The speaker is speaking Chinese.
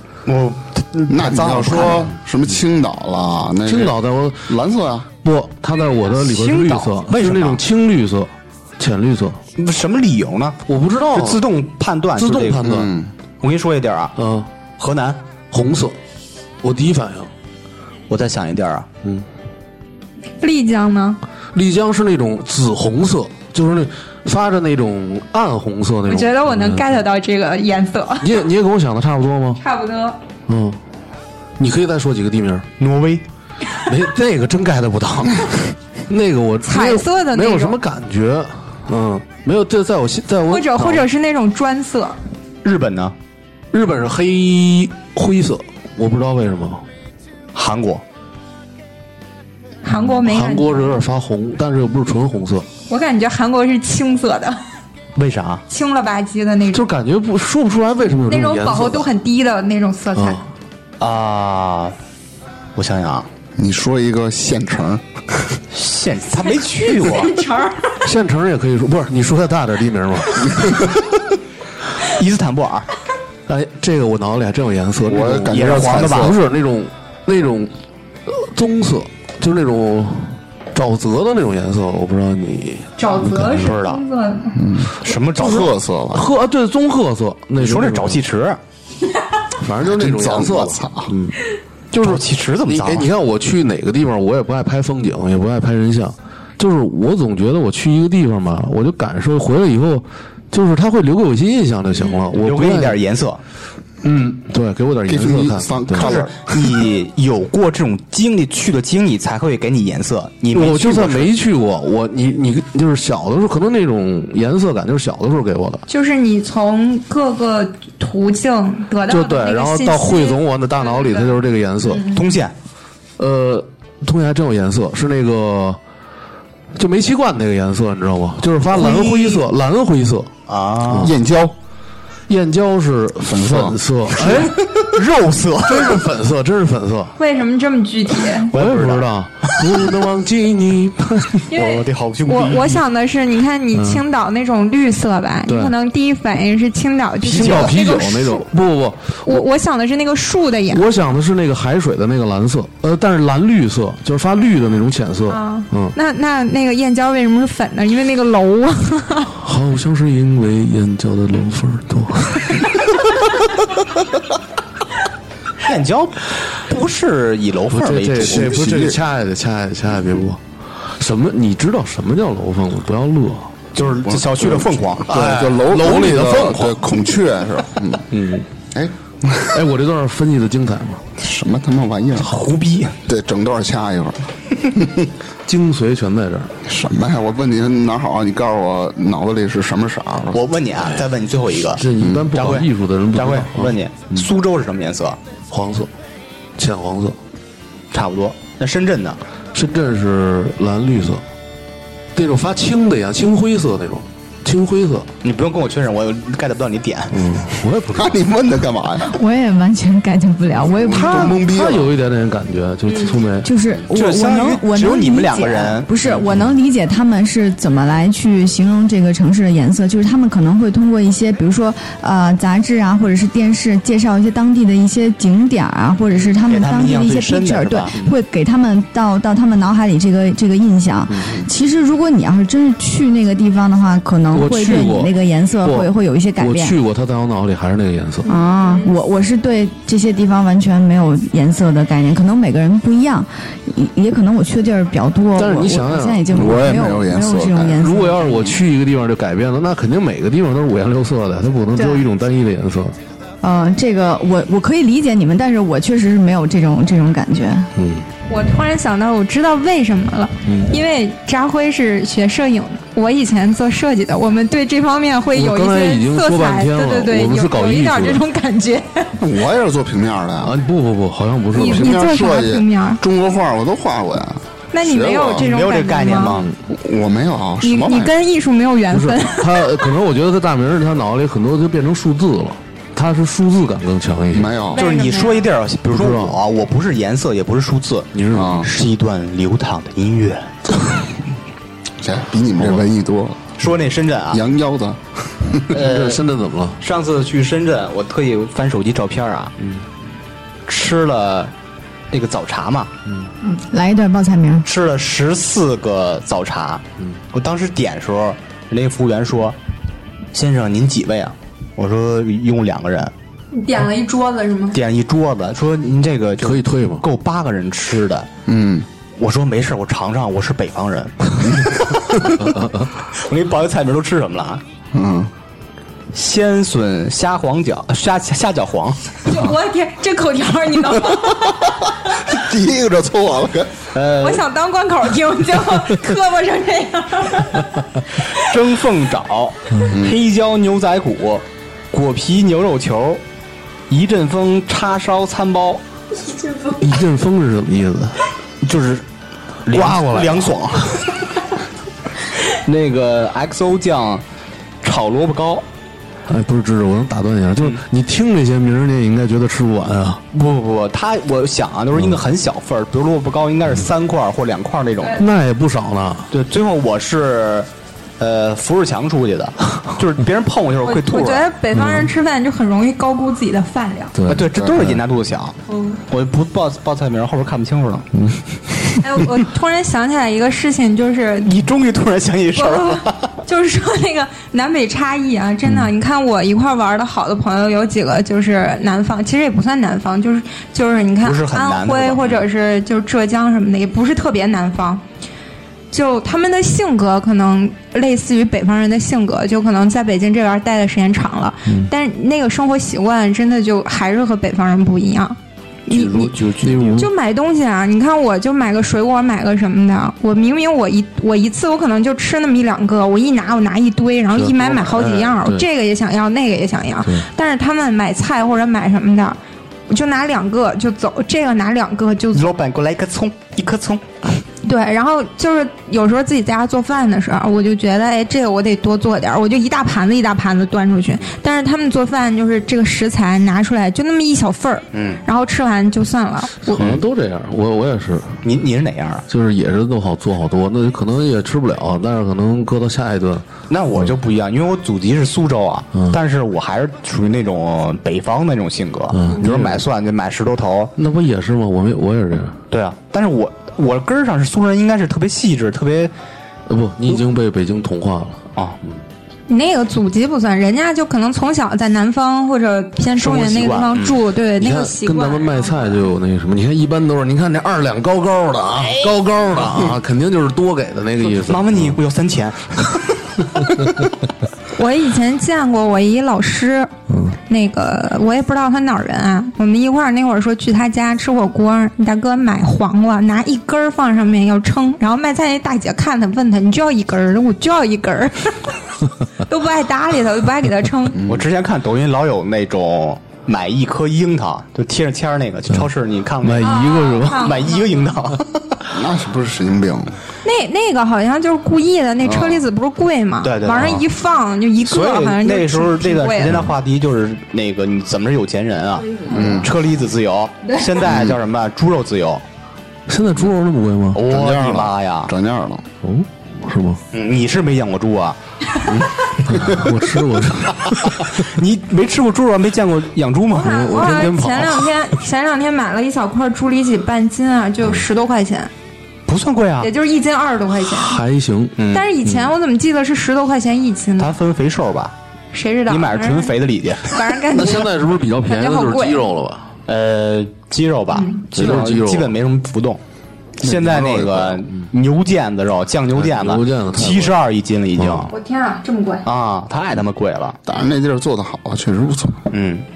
我嗯那你要说什么青岛啦，那是青岛在我蓝色啊，不，它在我的里边是绿青岛色，为什是么那种青绿色、浅绿色，什么理由呢？我不知道啊是自动判断，自就这动个判。断。嗯，我跟你说一地儿啊，嗯，河南，红色，我第一反应。我再想一地儿啊，丽江呢？丽江是那种紫红色，就是那发着那种暗红色那种。我觉得我能嗯 get 到这个颜色，你也你也跟我想的差不多吗？差不多。嗯，你可以再说几个地名。挪威，没那个真 get 不到， 那个我彩没有色的那没有什种么感觉，嗯，没有这在我心在我或者脑或者是那种砖色，日本呢，日本是黑灰色，我不知道为什么韩国，韩国没韩感国觉，是有点发红，但是又不是纯红色，我感觉韩国是青色的，为啥？青了吧唧的那种，就感觉不说不出来为什么有那这种颜饱和色度很低的那种色彩。嗯啊，我想想啊，你说一个县城，现他没去嗯过， 县城也可以说不是，你说的大点地名吧。 伊斯坦布尔，哎，这个我脑子里还真有颜色，我那种感也觉是到黄彩的吧色不是那种那种呃棕色，就是那种沼泽的那种颜色，我不知道你沼泽是不知道青色的，什么沼褐色吧？褐啊，对，棕褐色，那你种说那沼气，池，反正就是那种真脏颜色我吧。嗯操！ 就是沼气池怎么你脏啊？哎你看我去哪个地方，我也不爱拍风景，也不爱拍人像，就是我总觉得我去一个地方嘛，我就感受回来以后，就是它会留给我一些印象就行了。我嗯留不给你爱点儿，颜色，嗯，对，给我点颜 Give me 色看 some 对。 color 你有过这种经历，去了经历才会给你颜色。你没我就去算过没去过，我你你就是小的时候，可能那种颜色感就是小的时候给我的，就是你从各个途径得到就的对那，个然后信息到汇总我的大脑里，它就是这个颜色。通县，嗯呃，东西还真有颜色，是那个就煤气罐那个颜色，你知道吗？就是发蓝灰色，蓝灰色。啊，燕郊燕郊是粉色粉色，哎，肉色， 真是粉色，真是粉色。为什么这么具体？我也不知道，不能忘记你。 因为的好兄嗯我我想的是，你看你青岛那种绿色吧，你对可能第一反应是青岛就是青岛啤酒个树那种，不不我我想的是那个树的颜不，我想的是那个海水的那个蓝色，呃，但是蓝绿色就是发绿的那种浅色。啊。嗯，那那那个燕郊为什么是粉的？因为那个楼啊，好像是因为燕郊的楼粉多。燕郊不是以楼缝这为主这这不这个掐下去，掐下去，掐下去，别播。什么？你知道什么叫楼凤吗？不要乐。就是这小区的凤凰，哎对，就楼楼里的凤凰，对，孔雀是吧？嗯嗯，哎，哎，我这段分析的精彩吗？什么他妈玩意儿？胡逼，对，整段掐一会儿。精髓全在这儿。什么呀？我问你哪好？啊你告诉我脑子里是什么色儿？我问你啊，再问你最后一个，这一般不张搞辉艺术的人不知张道辉啊，我问你，苏州是什么颜色？黄色，浅黄色。差不多。那深圳呢？深圳是蓝绿色，那种发青的呀，青灰色那种，青灰色。你不用跟我确认，我 get 不到你点。嗯，我也不知那道。你问他干嘛呀？我也完全感觉不了，我也不知道他懵逼他了。有一点点感觉，就粗眉。就是我就是我相当于能我能只有你们理两个解人嗯不是我能理解他们是怎么来去形容这个城市的颜色，就是他们可能会通过一些，比如说呃杂志啊，或者是电视介绍一些当地的一些景点儿啊，或者是他给们他们当印象地的一最些深的 picture，是对吧，嗯会给他们到到他们脑海里这个这个印象。嗯其实如果你要是真是去那个地方的话，可能我会去对你过那个颜色不会会有一些改我变。去过，他在我脑子里还是那个颜色。啊，我我是对这些地方完全没有颜色的概念，可能每个人不一样，也也可能我去的地儿比较多。但是我你想想我现在已经我也没没有有颜色没有这种颜色。如果要是我去一个地方就改变了，那肯定每个地方都是五颜六色的，它不可能只有对一种单一的颜色。呃，这个我我可以理解你们，但是我确实是没有这种这种感觉。嗯，我突然想到，我知道为什么了，因为扎辉是学摄影的，我以前做设计的，我们对这方面会有一我刚才已些经色说半彩，天了对对对，我们是搞有有艺术一点的这种感觉。我也是做平面的呀啊，，不不不，好像不是。你平你做面啥设平面儿计、中国画我都画过呀。那你没有这你种没有这个概念吗吗？？我我没有啊什你么玩意你儿跟艺术没有缘不是分，他，可能我觉得他大名儿，他脑子里很多就变成数字了，他是数字感更强一些。没有为就是你说一地儿，比如说不知道我，我不是颜色，也不是数字，你是啊？是一段流淌的音乐。这比你们这文艺多。说那深圳啊，羊腰子，深圳深圳怎么了？嗯上次去深圳，我特意翻手机照片啊，吃了那个早茶嘛，嗯来一段报菜名。吃了十四个早茶。嗯我当时点的时候，人家服务员说：“先生，您几位啊？”我说：“一共两个人。你点了一桌子是吗”？点一桌子，说：“您这个就可以退吗够八个人吃的。嗯，”我说：“没事，我尝尝，我是北方 人。”我给你报一菜名，都吃什么了啊？嗯，鲜笋虾黄饺，呃虾虾饺 黄。 就我的天，这口条儿你能？第一个就凑完了，我想当关口听，结果磕巴成 这样。蒸凤爪、嗯黑椒牛仔骨、果皮牛肉球、一阵风叉烧餐包，一阵风是什么意思？就是刮过来凉 爽。那个 XO 酱炒萝卜糕，哎，不是，芝芝，我能打断一下，就是你听这些名儿，你也应该觉得吃不完啊。不不不，它我想啊，就是一嗯个很小份儿，比如萝卜糕应该是三块儿或两块儿那种。那也不少呢，对，最后我是呃扶着墙出去的， 就是别人碰我一下我我会吐我了。觉得北方人吃饭就很容易高估自己的饭量。对啊，对，这都是眼大肚子小。嗯我不报报菜名，后边看不清楚了。哎，我我突然想起来一个事情，就是你终于突然想起事儿了。就是说那个南北差异啊，真嗯的，你看我一块儿玩的好的朋友有几个就是南方，其实也不算南方，就是就是你看不是很南安是徽吧或者是就是浙江什么的，也不是特别南方。就他们的性格可能类似于北方人的性格，就可能在北京这边待的时间长了，嗯但那个生活习惯真的就还是和北方人不一样。你你就就就买东西啊，你看我就买个水果，买个什么的，我明明我一我一次我可能就吃那么一两个，我一拿我拿一堆，然后一买买好几样，哎对这个也想要，那个也想要对，但是他们买菜或者买什么的。我就拿两个就走，这个拿两个嗯就走。老板给我来一颗葱，一颗葱。对，然后就是有时候自己在家做饭的时候，我就觉得，哎，这个我得多做点儿，我就一大盘子一大盘子端出去。但是他们做饭就是这个食材拿出来就那么一小份儿，嗯，然后吃完就算了。好像都这样。我我也是，你你是哪样啊？就是也是弄好做好多，那可能也吃不了，但是可能搁到下一顿。那我就不一样，因为我祖籍是苏州啊，嗯但是我还是属于那种北方那种性格。嗯比如买蒜就买十多头，那不也是吗？我没，我也是这样。对啊。但是我我根儿上是苏州人，应该是特别细致，特别呃，不，你已经被北京同化了。啊，你那个祖籍不算，人家就可能从小在南方或者偏中原那个地方住，对你那看个习，嗯跟惯。咱们卖菜就有那个什么，你看一般都是，你看这二两高高的啊，高高的啊，肯定就是多给的那个意思。嗯麻烦你我要三钱。我以前见过我一老师，嗯那个我也不知道他哪儿人啊。我们一块儿那会儿说去他家吃火锅，你大哥买黄瓜，拿一根儿放上面要称，然后卖菜那大姐看他问他你就要一根儿，我就要一 根儿，都不爱搭理他，都不爱给他称。我之前看抖音老有那种买一颗樱桃，就贴上签儿那个，去超市你看过买那嗯个一个是吧？啊 买一个樱 桃，那是不是神经病？那那个好像就是故意的，那车厘子不是贵嗯吗？对对对往上一放就一个，所好以像就那时候挺这段贵时的间的话题就是那个你怎么是有钱人啊？嗯，车厘子自由，现在叫什么？猪肉自由。现在猪肉那么贵吗？我涨价的了妈呀！涨价了，哦，是吗？ 嗯你是没养过猪啊？我吃过， 你没吃过猪肉，没见过养猪吗？我好像前两天前两天买了一小块猪里脊半斤啊，就十多块钱，不算贵啊也。就是一斤二十多块钱。还行。嗯，但是以前我怎么记得是十多块钱一斤呢？它分肥瘦吧，谁知道？你买着纯肥的里脊，反正，反正那感现觉在是不是比较便宜的就是鸡肉了吧？呃，鸡肉吧，都是鸡肉基本没什么浮动。现在那个牛腱子肉，酱牛腱子，哎牛腱子太贵嗯七十二一斤了已经 我天啊，这么贵，啊，太他妈贵了。但是那地儿做的好啊，确实不错。嗯，